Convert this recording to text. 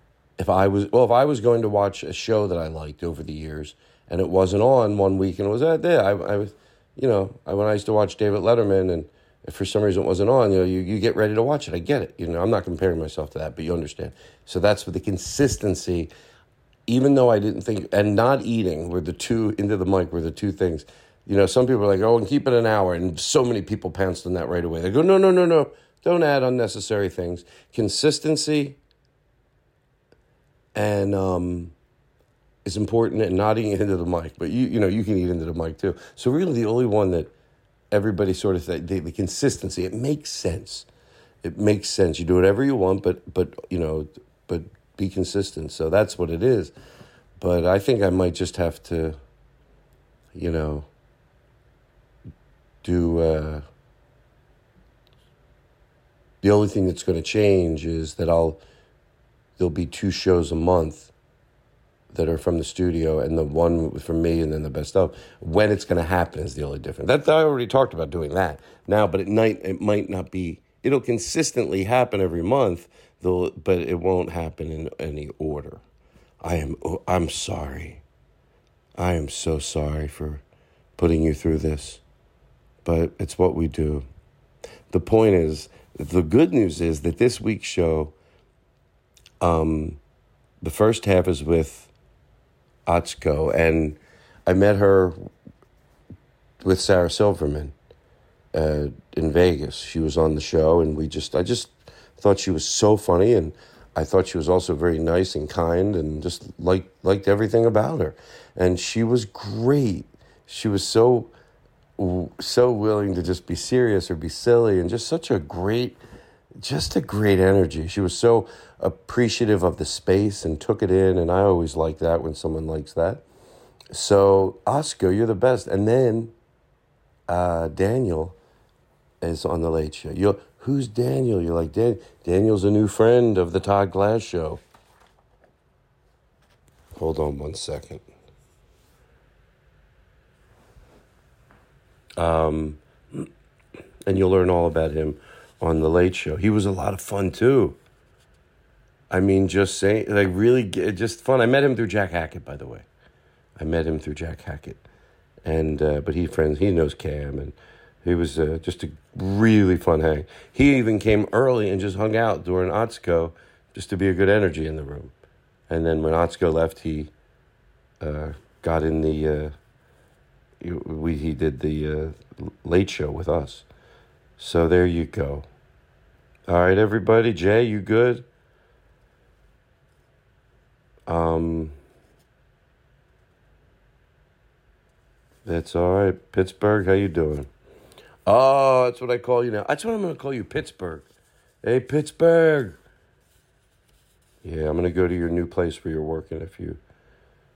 if i was well if i was going to watch a show that i liked over the years and it wasn't on one week and it was out there i, I was you know I, when i used to watch david letterman and if for some reason it wasn't on you know you, you get ready to watch it i get it you know i'm not comparing myself to that but you understand so that's for the consistency even though i didn't think and not eating were the two into the mic were the two things you know, some people are like, oh, and keep it an hour. And so many people pounced on that right away. They go, no, no, no, no. Don't add unnecessary things. Consistency and um, is important and not eating into the mic. But, you, you know, you can eat into the mic too. So really the only one that everybody sort of, th- the, the consistency, it makes sense. It makes sense. You do whatever you want, but, but you know, but be consistent. So that's what it is. But I think I might just have to, you know, do uh, the only thing that's going to change is that I'll there'll be two shows a month that are from the studio and the one from me and then the best of when it's going to happen is the only difference that I already talked about doing that now but at night it might not be it'll consistently happen every month though but it won't happen in any order I am oh, I'm sorry I am so sorry for putting you through this but it's what we do. The point is, the good news is that this week's show, um, the first half is with Atsuko, and I met her with Sarah Silverman uh, in Vegas. She was on the show, and we just, I just thought she was so funny, and I thought she was also very nice and kind, and just liked liked everything about her, and she was great. She was so so willing to just be serious or be silly and just such a great just a great energy she was so appreciative of the space and took it in. And I always like that when someone likes that. So, Oscar, you're the best. And then uh, Daniel is on the late show. You're, who's Daniel? You're like, Dan- Daniel's a new friend of the Todd Glass show. Hold on one second. Um, and you'll learn all about him on the Late Show. He was a lot of fun too. I mean, just saying, like really, g- just fun. I met him through Jack Hackett, by the way. I met him through Jack Hackett, and uh, but he friends, he knows Cam, and he was uh, just a really fun hang. He even came early and just hung out during Otzko, just to be a good energy in the room. And then when Otzko left, he uh, got in the. Uh, you- we he did the uh, l- late show with us. So there you go. All right, everybody. Jay, you good? Um, that's all right. Pittsburgh, how you doing? Oh, that's what I call you now. That's what I'm gonna call you, Pittsburgh. Hey, Pittsburgh. Yeah, I'm gonna go to your new place where you're working if you,